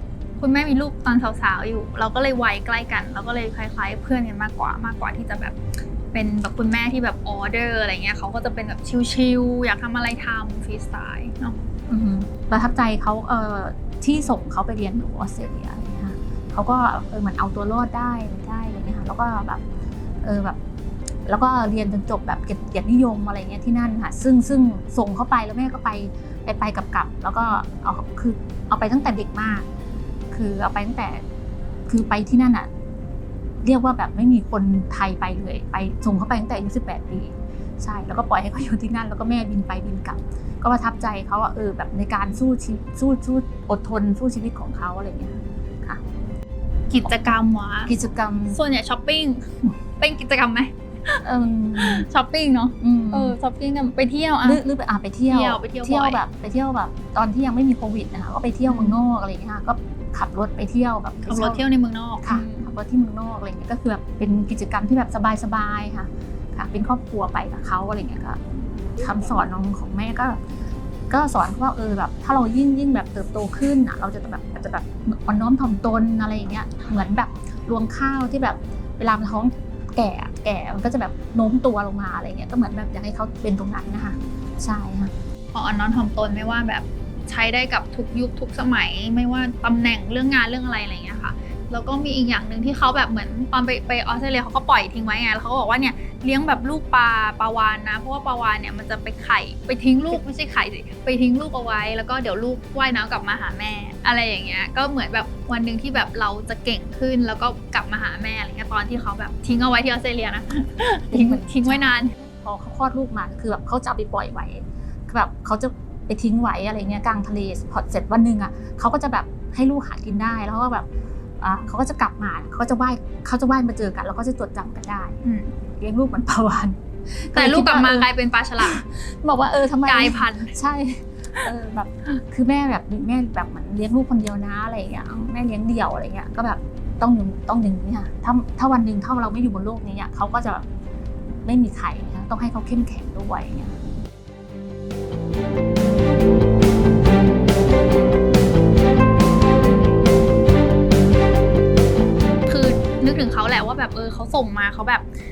คุณแม่มีลูกตอนสาวๆอยู่ เราก็เลยวัยใกล้กัน เราก็เลยคล้ายๆ เพื่อนกันมากกว่ามากกว่าที่จะแบบเป็นแบบคุณแม่ที่แบบออเดอร์อะไรเงี้ยเขาก็จะเป็นแบบชิลๆอยากทำอะไรทำฟรีสไตล์เนาะประทับใจเขาเอ่อที่ส่งเขาไปเรียนอยู่ออสเตรเลียเงี้ยค่ะเขาก็เออเหมือนเอาตัวรอดได้ได้อะไรเงี้ยค่ะแล้วก็แบบเออแบบ แล้วก็เรียนจนจบแบบเกียรติเกียรตินิยมอะไรเงี้ยที่นั่นค่ะซึ่งซึ่งส่งเข้าไปแล้วแม่ก็ไปไปไปกลับกลับแล้วก็เอาคือเอาไปตั้งแต่เด็กมาก คือเอาไปตั้งแต่คือไปที่นั่นอะเรียกว่าแบบไม่มีคนไทยไปเลย ไปส่งเขาไปตั้งแต่อายุ18ปีใช่แล้วก็ปล่อยให้เขาอยู่ที่นั่น แล้วก็แม่บินไปบินกลับ ก็ประทับใจเขาว่าเออแบบในการสู้ชีวิตสู้สู้อดทนสู้ชีวิตของเขาอะไรเงี้ยค่ะ กิจกรรมวะกิจกรรม ส่วนใหญ่ช้อปปิ้งเป็นกิจกรรมไหม เออช้อปปิ้งเนาะอืมเออช้อปปิ้งกันไปเที่ยวอะ หรือหรือไปอะไปเที่ยวเที่ยวไปเที่ยวบ่อยแบบไปเที่ยวแบบ ตอนที่ยังไม่มีโควิดนะคะก็ไปเที่ยวเมืองนอกอะไรเงี้ยค่ะก็ขับรถไปเที่ยวแบบขับรถเที่ยวในเมืองนอกค่ะอืม ขับรถที่เมืองนอกอะไรเงี้ยก็คือแบบเป็นกิจกรรมที่แบบสบายๆค่ะ ค่ะ เป็นครอบครัวไปกับเขาอะไรเงี้ยก็คำสอนของของแม่ก็ ก็สอนว่าเออแบบ ถ้าเรายิ่งยิ่งแบบเติบโตขึ้นอะ เราจะแบบอาจจะแบบอ่อนน้อมถ่อมตนอะไรอย่างเงี้ยเหมือนแบบรวงข้าวที่แบบเวลามันท้อง แก่แก่มันก็จะแบบโน้มตัวลงมาอะไรเงี้ยก็เหมือนแบบอยากให้เขาเป็นตรงนั้นนะคะใช่ค่ะพออ่อนน้อมถ่อมตนไม่ว่าแบบใช้ได้กับทุกยุคทุกสมัย ไม่ว่าตำแหน่งเรื่องงานเรื่องอะไรอะไรเงี้ยค่ะแล้วก็มีอีกอย่างหนึ่งที่เขาแบบเหมือนตอนไปไปออสเตรเลียเขาก็ปล่อยทิ้งไว้ไงแล้วเขาก็บอกว่าเนี่ย เลี้ยงแบบลูกปลาปลาวานนะ เพราะว่าปลาวานเนี่ยมันจะไปไข่ ไปทิ้งลูกไม่ใช่ไข่สิไปทิ้งลูกเอาไว้ แล้วก็เดี๋ยวลูกว่ายน้ำกลับมาหาแม่ อะไรอย่างเงี้ยก็เหมือนแบบวันหนึ่งที่แบบเราจะเก่งขึ้นแล้วก็กลับมาหาแม่อะไรเงี้ยตอนที่เขาแบบทิ้งเอาไว้ที่ออสเตรเลียนะทิ้งทิ้งไว้นานพอเขาคลอดลูกมาคือแบบเขาจะเอาไปปล่อยไว้แบบเขาจะไปทิ้งไว้อะไรเงี้ยกลางทะเลพอเสร็จวันหนึ่งอะเขาก็จะแบบให้ลูกหากินได้แล้วก็แบบอ่า เขาก็จะกลับมาเขาก็จะว่ายเขาจะว่ายมาเจอกัน แล้วก็จะจดจำกันได้อืมเลี้ยงลูกเหมือนปลาวานแต่ลูกกลับมาคิดกว่ลายเป็นปลาฉลามเออบอกว่าเออทำไมกลายพันธุ์ใช่เออแบบคือแม่แบบแม่แบบเหมือนเลี้ยงลูกคนเดียวนะอะไรอย่างเงี้ยแม่เลี้ยงเดี่ยวอะไรเงี้ยก็แบบต้องอย่างต้องอย่างนี้ค่ะถ้าถ้าวันหนึ่งถ้าเราไม่อยู่บนโลกนี้อะเขาก็จะแบบไม่มีใครนะคะต้องให้เขาเข้มแข็งด้วยอย่างเงี้ย ส่งมาเขาแบบ